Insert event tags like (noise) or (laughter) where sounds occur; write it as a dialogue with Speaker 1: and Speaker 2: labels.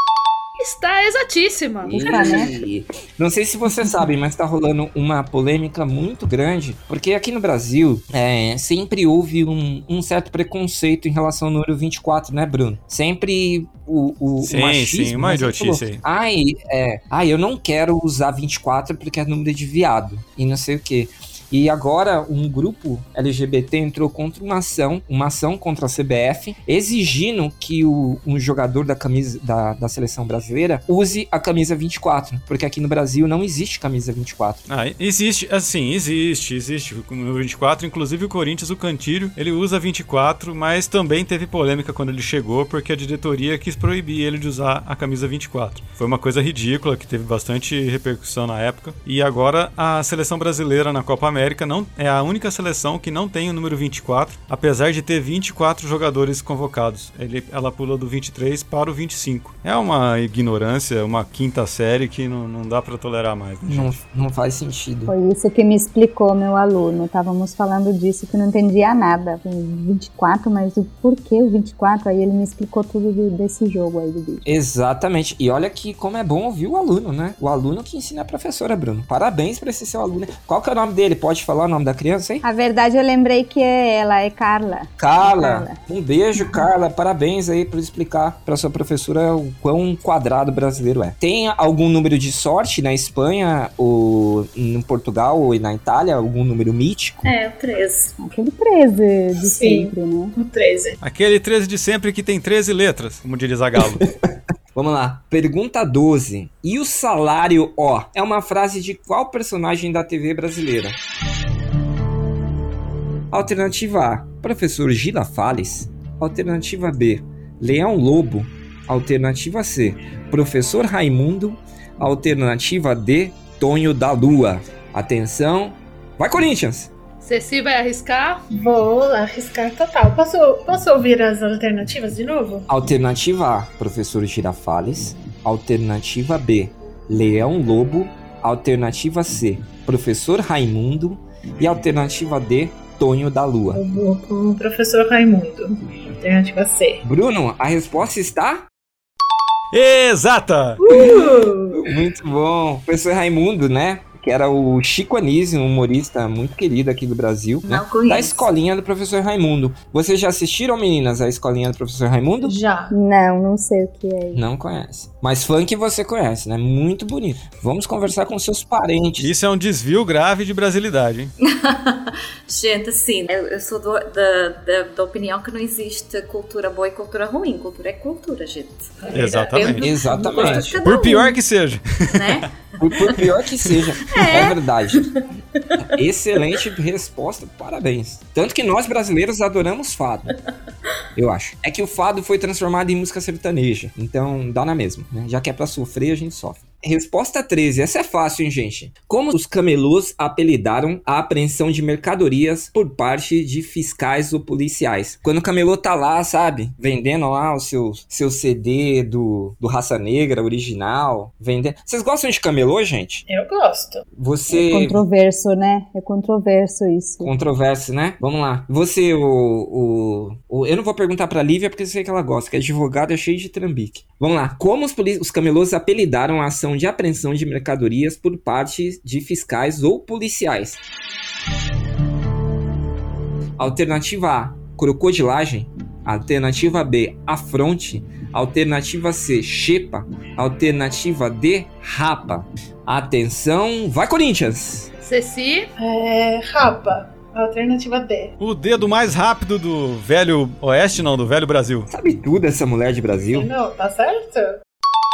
Speaker 1: Está exatíssima.
Speaker 2: Uhum.
Speaker 3: Ufa, né?
Speaker 2: E Não sei se vocês sabem, mas tá rolando uma polêmica muito grande, porque aqui no Brasil é, sempre houve um, um certo preconceito em relação ao número 24, né, Bruno? Sempre o, o, o
Speaker 4: Sim,
Speaker 2: machismo...
Speaker 4: sim, uma
Speaker 2: né,
Speaker 4: idiotice
Speaker 2: sempre
Speaker 4: aí.
Speaker 2: Ai, é, ai, eu não quero usar 24 porque é número de viado e não sei o quê. E agora um grupo LGBT entrou contra uma ação, uma ação contra a CBF, exigindo que o, um jogador da camisa da, da seleção brasileira use a camisa 24, porque aqui no Brasil não existe camisa 24.
Speaker 4: Ah, existe, assim, existe, existe. O número 24, inclusive o Corinthians, o Cantilho, ele usa 24, mas também teve polêmica quando ele chegou, porque a diretoria quis proibir ele de usar a camisa 24. Foi uma coisa ridícula, que teve bastante repercussão na época. E agora a seleção brasileira na Copa América não é a única seleção que não tem o número 24, apesar de ter 24 jogadores convocados. Ele, ela pula do 23 para o 25. É uma ignorância, uma quinta série que não, não dá pra tolerar mais. né,
Speaker 2: Não, não faz sentido.
Speaker 3: Foi isso que me explicou meu aluno. Estávamos falando disso que eu não entendia nada. Falei, 24, mas o porquê o 24? Aí ele me explicou tudo do- desse jogo aí do bicho.
Speaker 2: Exatamente. E olha que como é bom ouvir o aluno, né? O aluno que ensina a professora, Bruno. Parabéns pra esse seu aluno. Qual que é o nome dele? Pode falar o nome da criança, hein?
Speaker 3: A verdade eu lembrei que é ela, é Carla.
Speaker 2: Carla, um beijo, Carla. Parabéns aí por explicar pra sua professora o quão quadrado brasileiro é. Tem algum número de sorte na Espanha, ou em Portugal, ou na Itália? Algum número mítico?
Speaker 5: É, o 13.
Speaker 3: Aquele 13 É de
Speaker 6: Sim.
Speaker 3: sempre, né?
Speaker 6: O 13.
Speaker 4: Aquele 13 de sempre que tem 13 letras, como diria
Speaker 2: (laughs)
Speaker 4: Zagalo.
Speaker 2: Vamos lá. Pergunta 12. E o salário, ó? É uma frase de qual personagem da TV brasileira? Alternativa A: Professor Girafales. Alternativa B: Leão Lobo. Alternativa C: Professor Raimundo. Alternativa D: Tonho da Lua. Atenção. Vai, Corinthians!
Speaker 1: Ceci vai arriscar.
Speaker 6: Vou arriscar total. Posso, posso ouvir as alternativas de novo?
Speaker 2: Alternativa A, professor Girafales. Alternativa B, Leão Lobo. Alternativa C, professor Raimundo. E alternativa D, Tonho da Lua.
Speaker 6: Eu vou com o professor Raimundo. Alternativa C.
Speaker 2: Bruno, a resposta está?
Speaker 4: Exata!
Speaker 6: Uh!
Speaker 3: Uh!
Speaker 2: Muito bom. Professor Raimundo, né? que era o Chico Anísio, um humorista muito querido aqui do Brasil, né?
Speaker 5: Não conheço.
Speaker 2: da escolinha do professor Raimundo. Vocês já assistiram, meninas, a escolinha do professor Raimundo?
Speaker 6: Já.
Speaker 3: Não, não sei o que é isso.
Speaker 2: Não conhece. Mas funk você conhece, né? Muito bonito. Vamos conversar com seus parentes.
Speaker 4: Isso é um desvio grave de brasilidade, hein?
Speaker 5: Gente, assim, eu, eu sou do- da, da, da opinião que não existe cultura boa e cultura ruim. Cultura é cultura, gente.
Speaker 4: Exatamente.
Speaker 2: Exatamente.
Speaker 4: Por
Speaker 5: um,
Speaker 3: um.
Speaker 4: pior que seja.
Speaker 5: né?
Speaker 2: Por, por pior que seja. É. verdade. Excelente resposta, parabéns. Tanto que nós brasileiros adoramos fado. Eu acho. É que o fado foi transformado em música sertaneja. Então dá na mesma, né? Já que é pra sofrer, a gente sofre. Resposta 13. Essa é fácil, hein, gente? Como os camelôs apelidaram a apreensão de mercadorias por parte de fiscais ou policiais? Quando o camelô tá lá, sabe? Vendendo lá o seu, seu CD do, do Raça Negra original. Vendendo. Vocês gostam de camelô, gente?
Speaker 6: Eu gosto.
Speaker 2: Você.
Speaker 3: Controverso, né? É controverso isso.
Speaker 2: Controverso, né? Vamos lá. Você, o, o, o- Eu não vou perguntar pra Lívia porque eu sei que ela gosta, que é advogada cheia de trambique. Vamos lá. Como os, poli- os camelôs apelidaram a ação de apreensão de mercadorias por parte de fiscais ou policiais? Alternativa A: crocodilagem. Alternativa B: afronte. Alternativa C: xepa. Alternativa D: rapa. Atenção, vai Corinthians!
Speaker 1: Ceci?
Speaker 6: É. Rapa. Alternativa D.
Speaker 4: O dedo mais rápido do velho oeste, não, do velho Brasil.
Speaker 2: Sabe tudo essa mulher de Brasil?
Speaker 6: Não, tá certo?